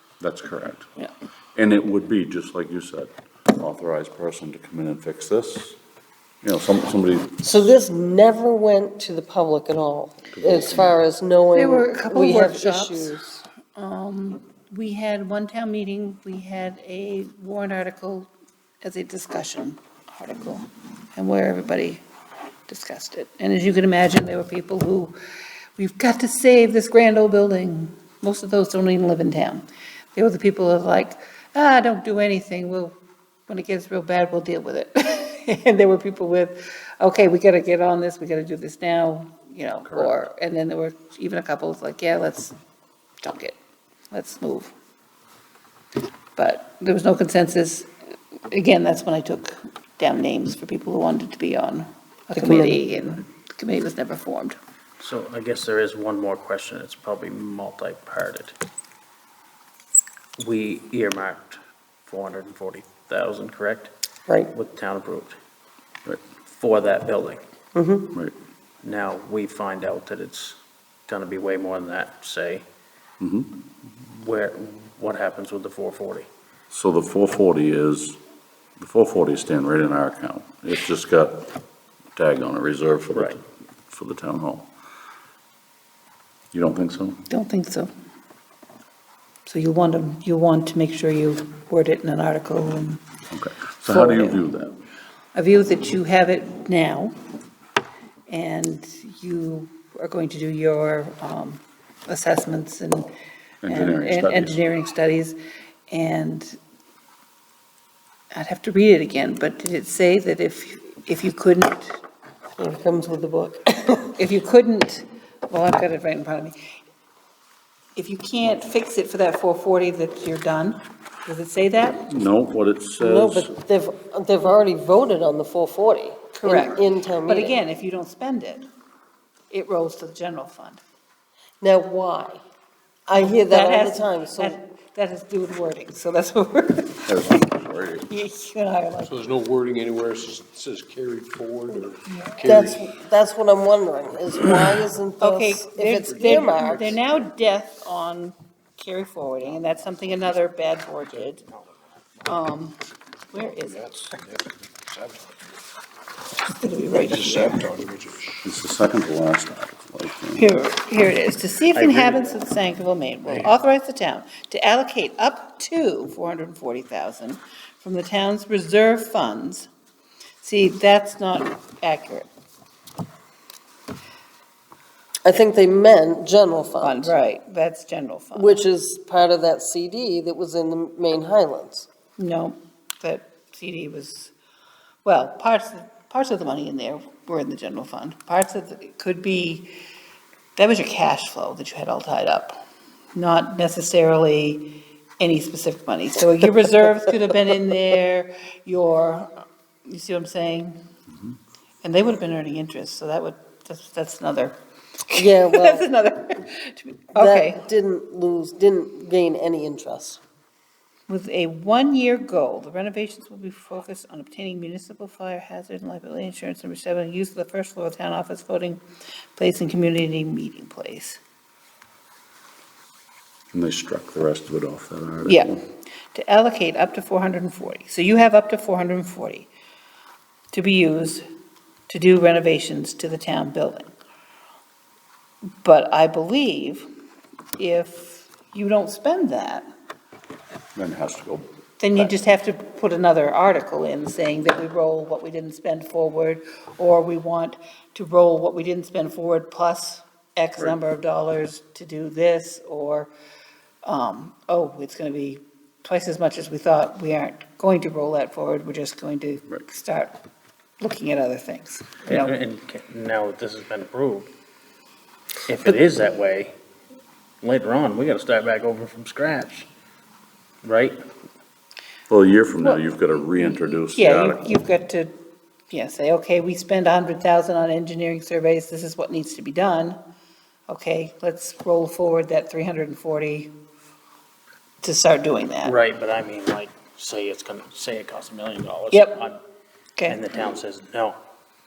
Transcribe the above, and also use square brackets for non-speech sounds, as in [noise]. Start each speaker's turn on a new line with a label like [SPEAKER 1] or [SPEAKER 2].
[SPEAKER 1] That's correct.
[SPEAKER 2] yeah.
[SPEAKER 1] And it would be, just like you said, authorized person to come in and fix this. You know, some, somebody,
[SPEAKER 3] So this never went to the public at all, as far as knowing.
[SPEAKER 2] There were a couple
[SPEAKER 3] we have
[SPEAKER 2] workshops.
[SPEAKER 3] issues.
[SPEAKER 2] Um, we had one town meeting, we had a warrant article as a discussion article, and where everybody discussed it. And as you can imagine, there were people who, we've got to save this grand old building. Most of those don't even live in town. There were the people who are like, ah, don't do anything, we'll, when it gets real bad, we'll deal with it. [laughs] And there were people with, okay, we gotta get on this, we gotta do this now, you know, or, and then there were even a couple of like, yeah, let's junk it, let's move. But there was no consensus. Again, that's when I took down names for people who wanted to be on a
[SPEAKER 3] The
[SPEAKER 2] committee,
[SPEAKER 3] committee.
[SPEAKER 2] and the committee was never formed.
[SPEAKER 4] So I guess there is one more question, it's probably multi-parted. We earmarked four hundred and forty thousand, correct,
[SPEAKER 3] Right,
[SPEAKER 4] with town approved?
[SPEAKER 1] Right.
[SPEAKER 4] For that building.
[SPEAKER 3] mhm.
[SPEAKER 1] right,
[SPEAKER 4] Now, we find out that it's gonna be way more than that, say,
[SPEAKER 1] mhm.
[SPEAKER 4] where, what happens with the four forty?
[SPEAKER 1] So the four forty is, the four forty is staying right in our account. It's just got tag on it, reserved for the,
[SPEAKER 4] Right.
[SPEAKER 1] for the town hall. You don't think so?
[SPEAKER 2] Don't think so. So you want to, you want to make sure you word it in an article, and
[SPEAKER 1] Okay. So how do you
[SPEAKER 2] Forward.
[SPEAKER 1] view that?
[SPEAKER 2] a view that you have it now, and you are going to do your um, assessments and and-
[SPEAKER 1] Engineering
[SPEAKER 2] and
[SPEAKER 1] studies.
[SPEAKER 2] Engineering studies, and I'd have to read it again, but did it say that if, if you couldn't,
[SPEAKER 3] It comes with the book. [laughs]
[SPEAKER 2] if you couldn't, well, I've got it right in front of me. If you can't fix it for that 440, that you're done? Does it say that?
[SPEAKER 1] No, what it
[SPEAKER 3] No,
[SPEAKER 1] says,
[SPEAKER 3] but they've, they've already voted on the 440. in- In town meeting.
[SPEAKER 2] But again, if you don't spend it, it rolls to the general fund.
[SPEAKER 3] Now, why? I hear that all the time, so.
[SPEAKER 2] That that has to do with wording, so that's what we're, [laughs]
[SPEAKER 1] as I'm sorry,
[SPEAKER 2] you and I are like,
[SPEAKER 5] So there's no wording anywhere that says- says carried forward or carried?
[SPEAKER 3] That's,
[SPEAKER 2] [laughs]
[SPEAKER 3] that's what I'm wondering, is why isn't
[SPEAKER 2] okay.
[SPEAKER 3] this, if
[SPEAKER 2] they're-
[SPEAKER 3] it's
[SPEAKER 2] they're-
[SPEAKER 3] earmarked,
[SPEAKER 2] They're now death on carry forwarding, and that's something another bad board did. Um, where is it?
[SPEAKER 5] That's, yeah,
[SPEAKER 2] It's gonna be right
[SPEAKER 5] just
[SPEAKER 2] here.
[SPEAKER 5] sabotage, which is.
[SPEAKER 1] it's the second to last article, I think.
[SPEAKER 2] Here, here it is. To see if
[SPEAKER 4] I read it.
[SPEAKER 2] inhabitants of Sangerville, Maine will authorize the town to allocate up to four hundred and forty thousand from the town's reserve funds. See, that's not accurate.
[SPEAKER 3] I think they meant general fund,
[SPEAKER 2] Fund, right, that's general fund.
[SPEAKER 3] which is part of that CD that was in the Main Highlands.
[SPEAKER 2] No, that CD was, well, parts, parts of the money in there were in the general fund. Parts of, the- it could be, that was your cash flow that you had all tied up, not necessarily any specific money. So your reserves could have been in there, your, you see what I'm saying? And they would have been earning interest, so that would, that's, that's another.
[SPEAKER 3] Yeah,
[SPEAKER 2] [laughs]
[SPEAKER 3] well-
[SPEAKER 2] That's another, okay.
[SPEAKER 3] That didn't lose, didn't gain any interest.
[SPEAKER 2] With a one-year goal, the renovations will be focused on obtaining municipal fire hazard and liability insurance number seven, use of the first floor town office voting place and community meeting place.
[SPEAKER 1] And they struck the rest of it off that article.
[SPEAKER 2] Yeah, to allocate up to four hundred and forty. So you have up to four hundred and forty to be used to do renovations to the town building. But I believe if you don't spend that,
[SPEAKER 1] Then it has to go,
[SPEAKER 2] Then you just have to put another article in saying that we roll what we didn't spend forward, or we want to roll what we didn't spend forward plus X number of dollars to do this, or, um, oh, it's gonna be twice as much as we thought, we aren't going to roll that forward, we're just going to
[SPEAKER 1] Right.
[SPEAKER 2] start looking at other things. you know?
[SPEAKER 4] And, and ca- now that this has been approved, if it is that way, later on, we gotta start back over from scratch, right?
[SPEAKER 1] well, a year from now,
[SPEAKER 2] Well,
[SPEAKER 1] you've got to reintroduce the
[SPEAKER 2] Yeah,
[SPEAKER 1] article.
[SPEAKER 2] you- you've got to, yeah, say, okay, we spend a hundred thousand on engineering surveys, this is what needs to be done. Okay, let's roll forward that three hundred and forty to start doing that.
[SPEAKER 4] Right, but I mean, like, say it's gonna, say it costs a million dollars.
[SPEAKER 2] Yep.
[SPEAKER 4] I'm- And
[SPEAKER 2] Okay,
[SPEAKER 4] the town says, no,